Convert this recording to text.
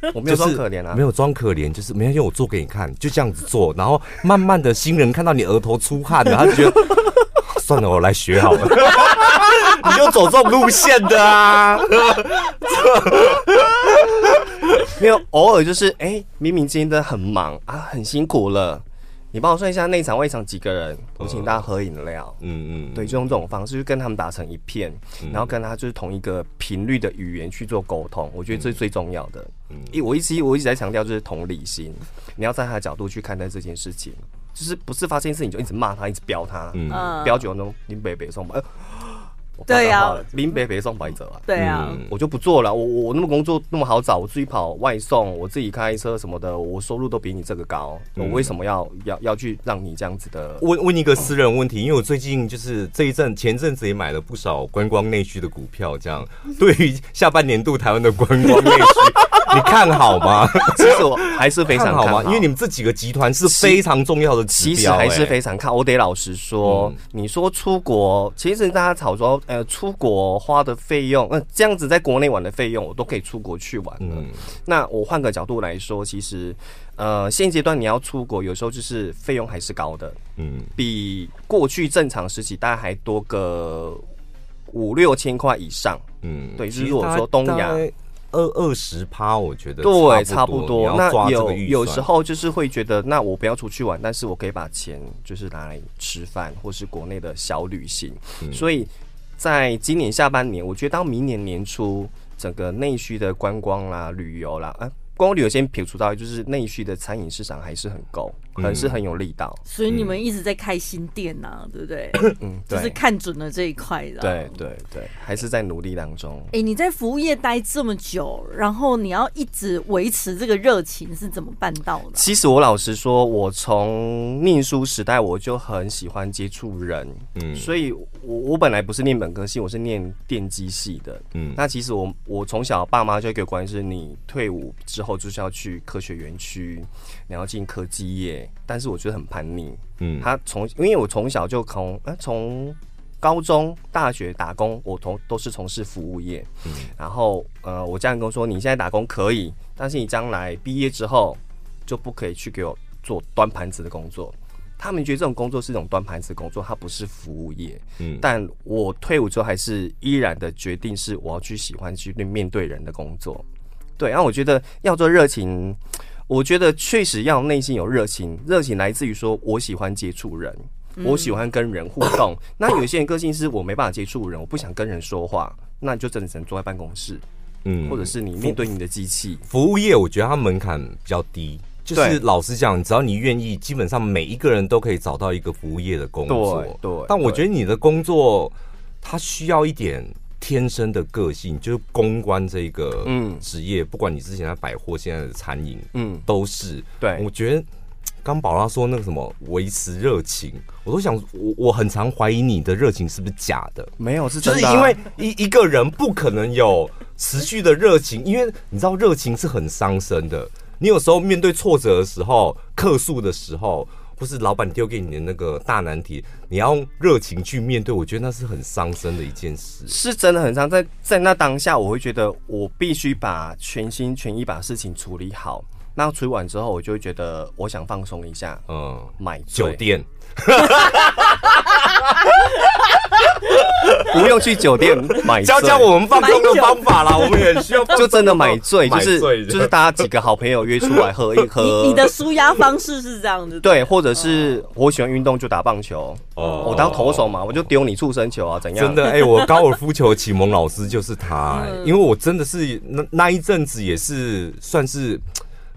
我没就有是装可怜啊，没有装可怜，就是没有用我做给你看，就这样子做，然后慢慢的新人看到你额头出汗 了，他就觉得啊算了，我来学好了，你就走这种路线的 啊。没有，偶尔就是哎、明明今天真的很忙啊，很辛苦了，你帮我算一下那一场外场几个人，我请大家喝饮料。嗯嗯，嗯对，就用这种方式去跟他们打成一片，然后跟他就是同一个频率的语言去做沟通，我觉得这是嗯最重要的。一我一直我一直在强调就是同理心，你要站在他的角度去看待这件事情，就是不是发生一次你就一直骂他，一直飙他，嗯嗯标九中林北北送吧。呃我对呀看到了林北北送白者啊，对啊，嗯我就不做了。我我我那么工作那么好找，我自己跑外送，我自己开车什么的，我收入都比你这个高，我嗯为什么要要要去让你这样子的？问问一个私人问题，因为我最近就是这一阵前阵子也买了不少观光内需的股票，这样对于下半年度台湾的观光内需，你看好吗？其实我还是非常看看好好吗？因为你们这几个集团是非常重要的指其标、嗯实还是哎非常看，我得老实说，你说出国，其实大家吵说，呃，出国花的费用，那、这样子在国内玩的费用，我都可以出国去玩了。嗯那我换个角度来说，其实，呃，现阶段你要出国，有时候就是费用还是高的，嗯比过去正常时期大概还多个五六千块以上。嗯，对其实如果说东大亚概二二十趴，我觉得对，差差不不你多。要抓那这个有预有算时候就是会觉得，那我不要出去玩，但是我可以把钱就是拿来吃饭，或是国内的小旅行。嗯所以在今年下半年，我觉得到明年年初，整个内需的观光啦、旅游啦，啊，观光旅游先撇除到，就是内需的餐饮市场还是很够，嗯还是很有力道。所以你们一直在开新店呐、对不对？嗯，就对，是看准了这一块的。对对对，还是在努力当中。哎、你在服务业待这么久，然后你要一直维持这个热情，是怎么办到的？其实我老实说，我从念书时代我就很喜欢接触人，嗯嗯，所以我我本来不是念本科系，我是念电机系的，嗯嗯，那其实我我从小爸妈就给我关是，你退伍之后就是要去科学园区，你要进科技业，但是我觉得很叛逆，嗯他从因为我从小就从呃从高中、大学打工，我从都是从事服务业。然后呃，我家人跟我说，你现在打工可以，但是你将来毕业之后就不可以去给我做端盘子的工作。他们觉得这种工作是一种端盘子工作，它不是服务业。嗯但我退伍之后还是依然的决定是我要去喜欢去面对人的工作。对，然后我觉得要做热情，我觉得确实要内心有热情，热情来自于说我喜欢接触人，我喜欢跟人互动。那有些人个性是我没办法接触人，我不想跟人说话，那你就真的只能坐在办公室，嗯或者是你面对你的机器。服务业，我觉得它门槛比较低。就是对老实讲，只要你愿意，基本上每一个人都可以找到一个服务业的工作。对对但我对觉得你的工作，它需要一点天生的个性，就是公关这一个嗯职业，不管你之前在百货，现在的餐饮，嗯，都是。对我觉得刚宝拉说那个什么维持热情，我都想，我我很常怀疑你的热情是不是假的。没有是就真是的啊、因为一一个人不可能有持续的热情，因为你知道热情是很伤身的。你有时候面对挫折的时候、客诉的时候，或是老板丢给你的那个大难题，你要用热情去面对，我觉得那是很伤身的一件事。是真的很伤。在在那当下，我会觉得我必须把全心全意把事情处理好。那处理完之后，我就会觉得我想放松一下，嗯，买酒醉，店，不用去 酒店买醉。教教我们放松的方法啦，我们也需要放松 就的真的买醉，就方法是买醉就是大家几个好朋友约出来喝一 喝。你你的舒压方式是这样子，呃对，或者是我喜欢运动就打棒球，哦我当投手嘛，我就丢你畜生球啊，怎样？嗯真的，哎、我高尔夫球启蒙老师就是他、哎因为我真的是那那一阵子也是算是，